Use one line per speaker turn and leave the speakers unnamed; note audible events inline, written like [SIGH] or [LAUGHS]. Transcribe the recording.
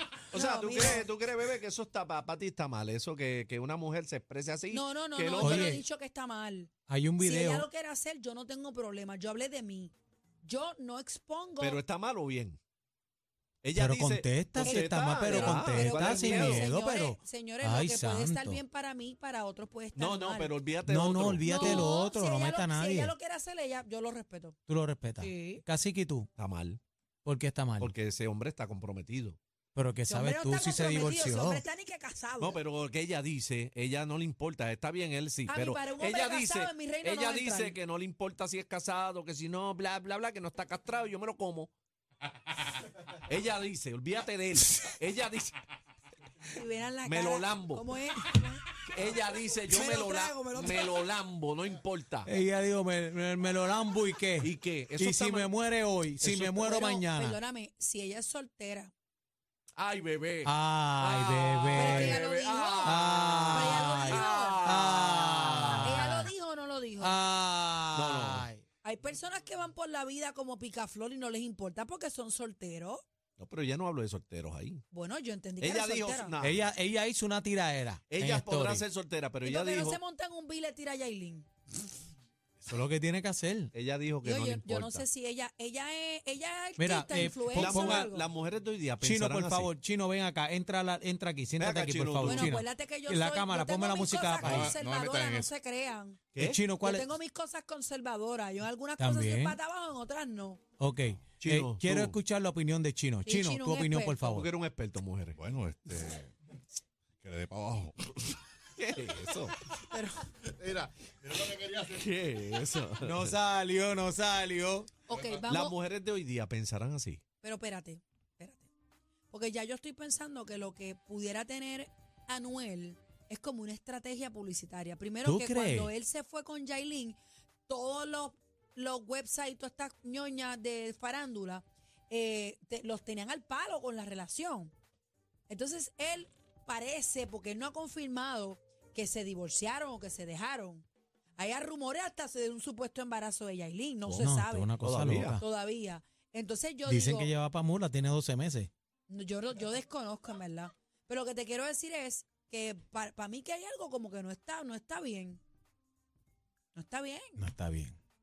O sea,
No,
¿tú,
mira.
crees, ¿tú crees, bebé, que eso está para ti está mal? Eso que, que una mujer se exprese así.
No, no, no,
que el
no,
otro-
yo no he
Oye,
dicho que está mal.
Hay un
Si ella
video.
lo quiere hacer, yo no tengo problema. Yo hablé de mí. Yo no expongo.
Pero está mal o bien. Ella
Pero
dice,
contesta, si está mal, pero
ya,
contesta,
¿cuál es el
sin
miedo?
miedo.
señores,
pero-
señores,
Ay,
lo que puede estar
santo.
bien para mí, para otros puede estar
No,
mal.
no, pero olvídate
No,
de
no,
otro.
olvídate
No,
del otro,
si
no
ella
meta a
lo- Si
nadie.
ella lo quiere hacer, ella, yo lo respeto.
Tú lo respetas.
Sí.
Cacique y tú,
Está mal,
¿por qué está mal?
porque ese hombre está comprometido.
Pero que
Ese hombre
sabes
no
tú
está
si se
comprometido,
divorció.
Ese hombre está ni que casado.
No, pero lo que ella dice, ella no le importa. Está bien él sí,
A mí,
pero
para un hombre
ella
casado,
dice,
en mi reino no
ella
va a entrar.
dice que no le importa si es casado, que si no, bla, bla, bla, que no está castrado, yo me lo como. ella dice, olvídate de él. Ella dice,
Si vieran la
me
cara,
lo lambo. [LAUGHS]
¿Cómo es?
ella dice, yo
Me
me,
lo
lo, la-
trago, me lo
me lo lambo, no importa.
Ella dijo, me, me- me lo lambo y qué.
¿Y qué? Eso
y
está
si
mal.
me muere hoy, si
Eso
me
está-
muero
Bueno,
mañana.
Perdóname, si ella es soltera,
Ay, bebé. Ah,
Pero
Ay,
ella
bebé.
lo dijo.
Ay. Ah.
Pero ella lo dijo. Eh,
Ay.
¿Ella lo dijo o no lo dijo?
Ah. Ay.
Hay personas que van por la vida como picaflor y no les importa porque son solteros.
No, pero ya no hablo de solteros ahí.
Bueno, yo entendí que
Ella
era
dijo,
soltera.
nah,
Ella, ella hizo una tiraera. en
ella podrá
story.
ser soltera, pero
¿Y
ella
por qué
dijo,
no se monta en un bile tira a Yailin?
Eso es lo que tiene que hacer.
Ella dijo que
Yo,
no
yo-
le
yo
importa.
no sé si ella, ella es, ella es
Mira,
artista,
eh,
influencer
Las
o
ponga-
algo.
mujeres- las mujeres de hoy día
Chino,
pensarán
por
así.
favor, Chino, ven acá, entra, a la- entra aquí, siéntate
acá,
aquí,
Chino,
por favor,
bueno,
Chino.
acuérdate que yo
En la
soy,
cámara,
yo tengo
ponme la
mis
música
cosas
para- No, no me metan
conservadoras,
en
no
eso.
se crean.
¿Qué?
Eh, Chino, ¿cuál
yo
es?
tengo mis cosas conservadoras. Yo en algunas cosas
También.
soy para abajo, en otras no.
Ok, eh,
Chino,
quiero
tú.
escuchar la opinión de Chino.
Sí,
Chino,
Chino,
tu
un
opinión, por
experto.
favor.
Porque era un experto, mujeres.
Bueno, este.
[LAUGHS]
Que le dé para [LAUGHS] abajo.
¿Qué es eso?
Pero
Mira, mira lo que quería hacer.
¿Qué es eso?
No salió, no salió.
ok,
Las
vamos,
mujeres de hoy día pensarán así.
pero espérate, espérate. Porque ya yo estoy pensando que lo que pudiera tener Anuel es como una estrategia publicitaria. Primero
¿Tú
que
crees?
cuando él se fue con Yailin, todos los, los websites, todas estas ñoñas de farándula, eh, te- los tenían al palo con la relación. Entonces él parece, porque él no ha confirmado que se divorciaron o que se dejaron. Hay rumores hasta de un supuesto embarazo de Yailin, no se
No, esto
sabe
es una cosa
todavía.
loca.
todavía. Entonces yo
Dicen
digo,
que lleva pa' mula, tiene 12 meses.
no, yo, no- yo desconozco en verdad. Pero lo que te quiero decir es que para mí que hay algo como que no está, no está bien. No está bien.
No está bien.